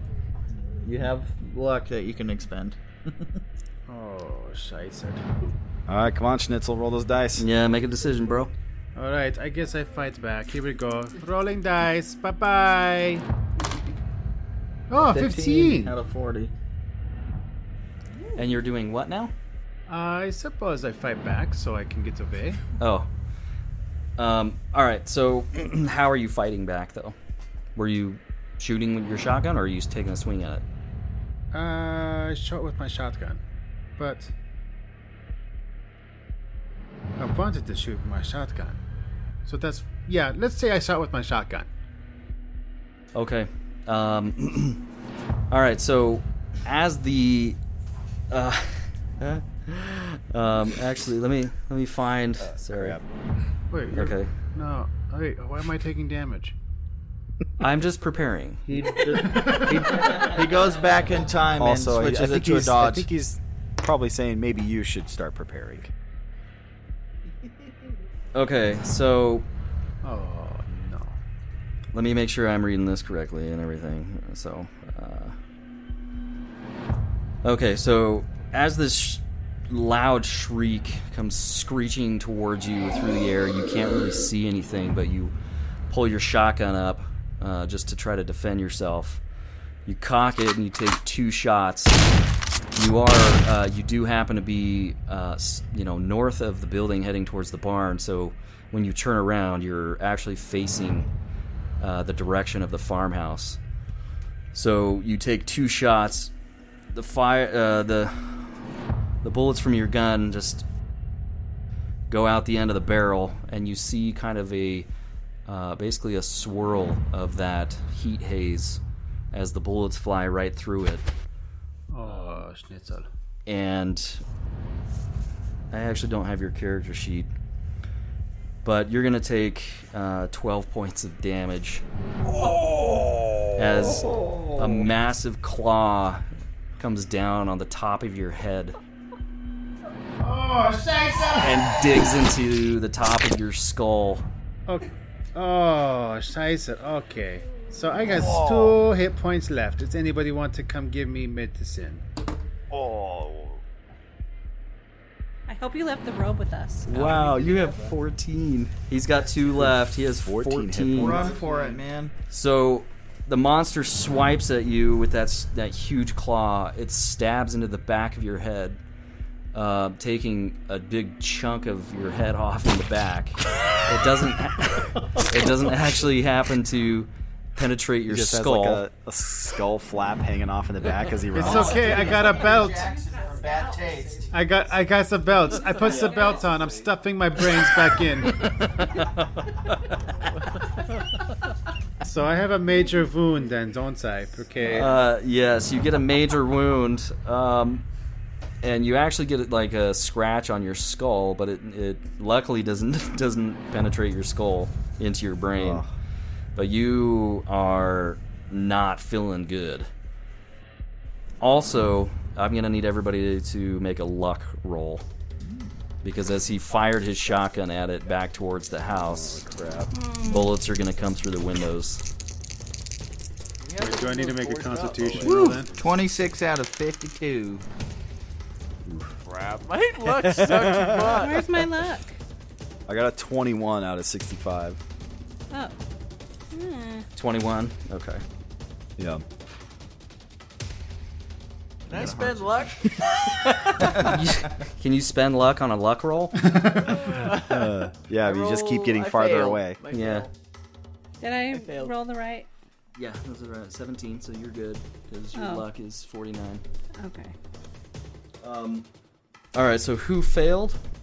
You have luck that you can expend. oh, shite. All right, come on, Schnitzel, roll those dice. Yeah, make a decision, bro. All right, I guess I fight back. Here we go. Rolling dice. Bye bye. Oh, 15. out of forty. And you're doing what now? I suppose I fight back so I can get away. Oh. Um, all right. So, how are you fighting back, though? Were you shooting with your shotgun, or are you taking a swing at it? Uh, I shot with my shotgun, but I wanted to shoot with my shotgun. So that's yeah. Let's say I shot with my shotgun. Okay. Um, all right. So, as the uh, um, actually, let me let me find. Uh, sorry. Wait. you're- Okay. No. Wait. Why am I taking damage? I'm just preparing. He, he goes back in time also, and I- I, switches think it to a he's- I dodge. think he's probably saying maybe you should start preparing. Okay. So, Oh no. let me make sure I'm reading this correctly and everything. So, uh, okay, so as this sh- loud shriek comes screeching towards you through the air, you can't really see anything, but you pull your shotgun up uh, just to try to defend yourself. You cock it and you take two shots. You are, uh, you do happen to be, uh, s- you know, north of the building, heading towards the barn. So when you turn around, you're actually facing uh, the direction of the farmhouse. So you take two shots. The fire, uh, the the bullets from your gun just go out the end of the barrel, and you see kind of a uh, basically a swirl of that heat haze as the bullets fly right through it. Oh, Schnitzel. And I actually don't have your character sheet, but you're gonna take uh, 12 points of damage as a massive claw comes down on the top of your head Oh, Scheiße! and digs into the top of your skull. Okay. Oh, Scheiße. Okay. So I got two hit points left. Does anybody want to come give me medicine? Oh. I hope you left the robe with us. Wow, Oh, you have 14. He's got two left. He has 14. Run for it, man. So the monster swipes at you with that s- that huge claw. It stabs into the back of your head, uh, taking a big chunk of your head off in the back. It doesn't. it doesn't actually happen to penetrate your he just skull. has like a, a skull flap hanging off in the back as he runs. It's okay. I got a belt. Bad taste. I got I got the belts. I put the belts on. I'm stuffing my brains back in. so I have a major wound then, don't I? Okay. Uh, yes, you get a major wound, um, and you actually get like a scratch on your skull, but it, it luckily doesn't doesn't penetrate your skull into your brain. But you are not feeling good. Also, I'm gonna need everybody to make a luck roll because as he fired his shotgun at it back towards the house, bullets are gonna come through the windows. do I need to make a constitution Woo. roll then? 26 out of 52. Crap. My luck sucks much. Where's my luck? I got a 21 out of 65. Oh. Hmm. 21. Okay. Yeah. Can I spend luck? Can you spend luck on a luck roll? Uh, yeah, you just keep getting farther away. yeah. Did I, roll the right? Yeah, those are at 17, so you're good because Oh. is 49. Okay. Um, All right, so who failed?